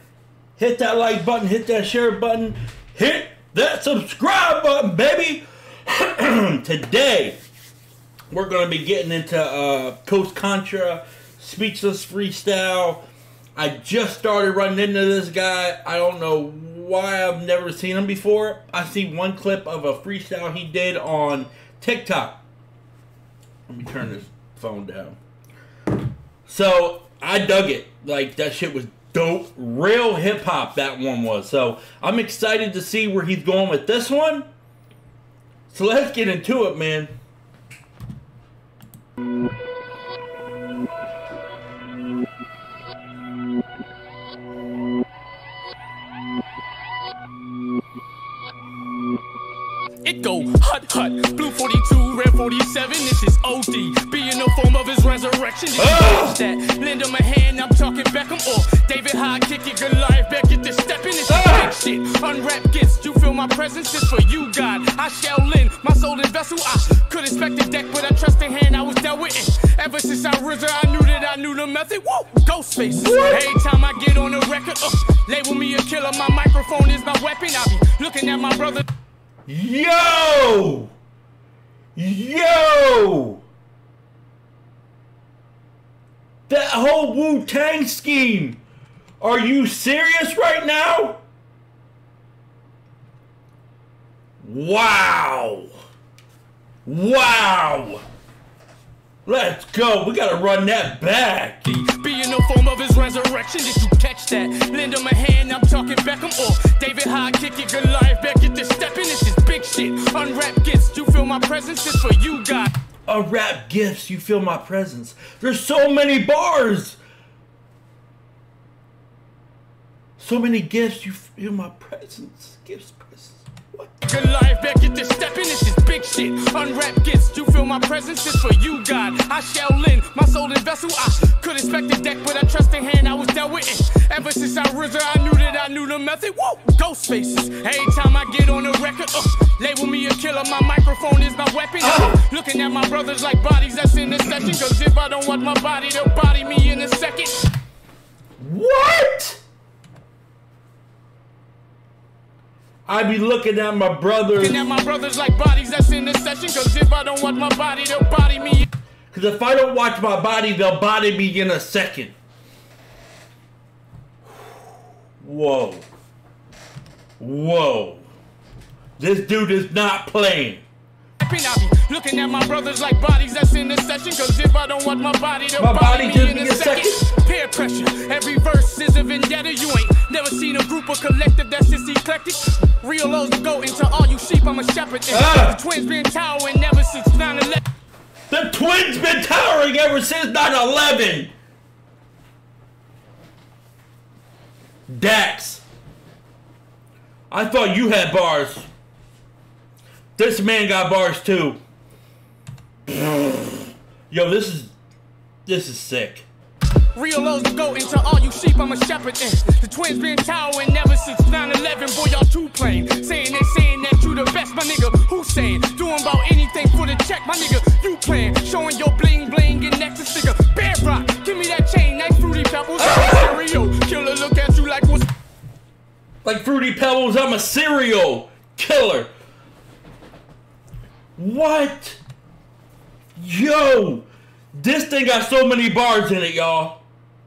hit that like button, hit that share button, hit that subscribe button, baby. Today, we're going to be getting into uh, Coast Contra, Speechless Freestyle. I just started running into this guy. I don't know why I've never seen him before. I see one clip of a freestyle he did on TikTok. Let me turn this phone down. So I dug it. Like that shit was dope. Real hip hop that one was. So I'm excited to see where he's going with this one. So let's get into it, man. It go hut hut, blue 42, red 47. This is OD. Resurrection. Ah! that? Lend him a hand, I'm talking Beckham or David High, kick it, Goliath, back get this step in. This is Ah! big shit. Unwrap gifts, you feel my presence. It's for you, God. I shall lend my soul and vessel. I could expect the deck, but I trust the hand I was dealt with. And ever since I risen, I knew that I knew the method. Whoa, ghost faces. Every time I get on the record, uh, label me a killer. My microphone is my weapon. I be looking at my brother. Yo! Yo! That whole Wu Tang scheme. Are you serious right now? Wow. Wow. Let's go. We gotta run that back. Be in the form of his resurrection. Did you catch that? Lend him a hand, I'm talking Beckham or David High, kick it, Goliath, back get this step in. This is big shit. Unwrap gifts, you feel my presence. It's for you, God. A rap gifts, you feel my presence. There's so many bars. So many gifts, you feel my presence. Gifts, presence. What? life back get this step in. This is big shit. Unwrap gifts, you feel my presence. It's for you, God. I shall lend my soul and vessel. I could expect the deck, but I trust the hand I was dealt with. And ever since I risen, I knew that I knew the method. Whoa, ghost faces. Every time I get on the record, uh, label me a killer. My microphone is my weapon. Ah. Looking at my brothers like bodies that's in the session. Cause if I don't want my body, they'll body me in a second. What? I be looking at my brothers. Looking at my brothers like bodies that's in the session. Cause if I don't watch my body, they'll body me. Because if I don't watch my body, they'll body me in a second. Whoa. Whoa. This dude is not playing. Looking at my brothers like bodies that's in the session. Cause if I don't watch my body, they'll My body, body me in me a second. second. Peer pressure, every verse is a vendetta. You ain't never seen a group or collective that's this eclectic. Real lows to go into all you sheep, I'm a shepherd. And Ah. The twins been towering ever since 9 11. The twins been towering ever since 9-11. Dax. I thought you had bars. This man got bars too. Yo, this is this is sick. Real lows to go into all you sheep, I'm a shepherd. And the twins been towering ever since 9 11. Boy, y'all too plain. Saying they saying that you the best, my nigga. Who saying? Doing about anything for the check, my nigga. You playing. Showing your bling bling and necklace, nigga. Bear rock. Give me that chain, nice fruity pebbles. Stereo. Killer look at you like what's Like Fruity Pebbles, I'm a serial killer. What? Yo, this thing got so many bars in it, y'all.